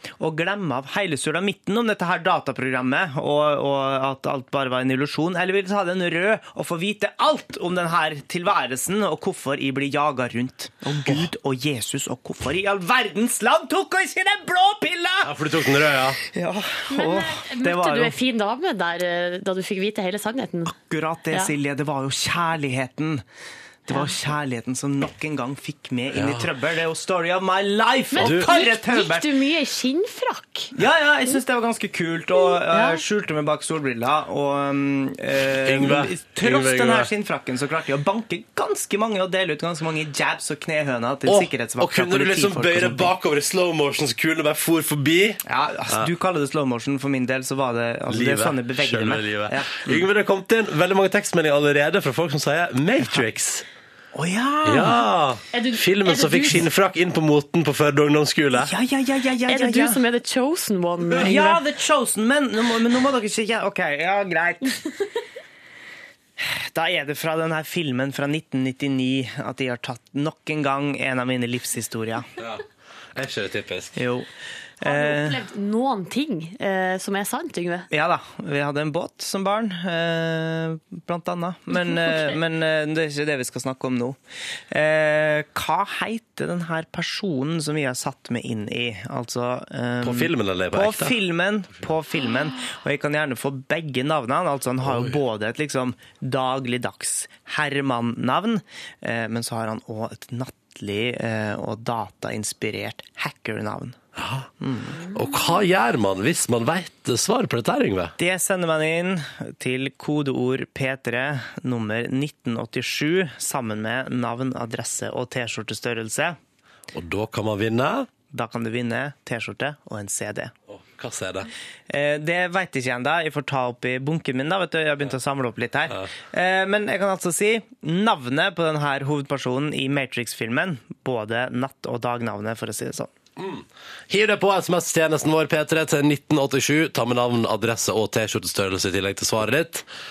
Og glemme av hele sulamitten om dette her dataprogrammet, og, og at alt bare var en illusjon. Eller vil jeg ta den rød og få vite alt om denne tilværelsen, og hvorfor jeg blir jaga rundt. Og Gud og Jesus, og hvorfor i all verdens land tok jeg ikke den blå pilla?! Ja, for du tok den røde, ja. Ja, Men, og eh, det Møtte var du jo ei en fin dame der eh, da du fikk vite hele sannheten? akkurat det, Ja. Silje. Det var jo kjærligheten. Det var kjærligheten som nok en gang fikk meg inn i trøbbel. Det er jo story of my life! Men og for et gikk, gikk trøbbel! du mye i skinnfrakk? Ja, ja, jeg syns det var ganske kult, og jeg skjulte meg bak solbriller. Og um, eh, Yngve. tross Yngve, den her Yngve. skinnfrakken, så klarte jeg å banke ganske mange og dele ut ganske mange jabs og knehøner til Og, og sikkerhetsvakter. kunne du liksom politifolk og bøye deg sånt. bakover i slow motion så kulene bare for forbi? Ja, altså, Du kaller det slow motion, for min del så var det altså, Det er sånn jeg bevegde Selve meg. livet. Ja. Mm. Yngve, det har kommet inn veldig mange tekstmeldinger allerede fra folk som sier Matrix. Å ja! Ja! Er du- er Filmen det som fikk du- skinnfrakk inn på moten på Førde ungdomsskole. Ja, ja, ja, ja, ja, Er det ja, ja. du som er the chosen one? Yngve? Ja, The Chosen, men nå må, men nå må dere ikke ja, OK, ja, greit. Da er det fra denne filmen fra 1999 at de har tatt nok en gang en av mine livshistorier. Er ikke det typisk? Jo. Har du opplevd noen ting eh, som er sant, Yngve? Ja da, vi hadde en båt som barn, eh, blant annet. Men, eh, men eh, det er ikke det vi skal snakke om nå. Eh, hva heter den her personen som vi har satt meg inn i? Altså eh, På filmen eller på på ekte? filmen, på filmen. Og jeg kan gjerne få begge navnene. Altså Han har jo både et liksom dagligdags Herman-navn, eh, men så har han òg et nattlig eh, og datainspirert hacker-navn. Og hva gjør man hvis man veit svaret på dette, her, Yngve? Det sender man inn til kodeord P3 nummer 1987 sammen med navn, adresse og T-skjortestørrelse. Og da kan man vinne Da kan du vinne T-skjorte og en CD. Hva er det? Eh, Det veit jeg ikke ennå. Jeg får ta opp i bunken min. da, vet du. Jeg har begynt å samle opp litt her. Eh, Men jeg kan altså si navnet på denne hovedpersonen i Matrix-filmen. Både natt- og dagnavnet, for å si det sånn. Hiv det på SMS-tjenesten vår P3 til 1987. Ta med navn, adresse og T-skjortestørrelse i tillegg til svaret ditt.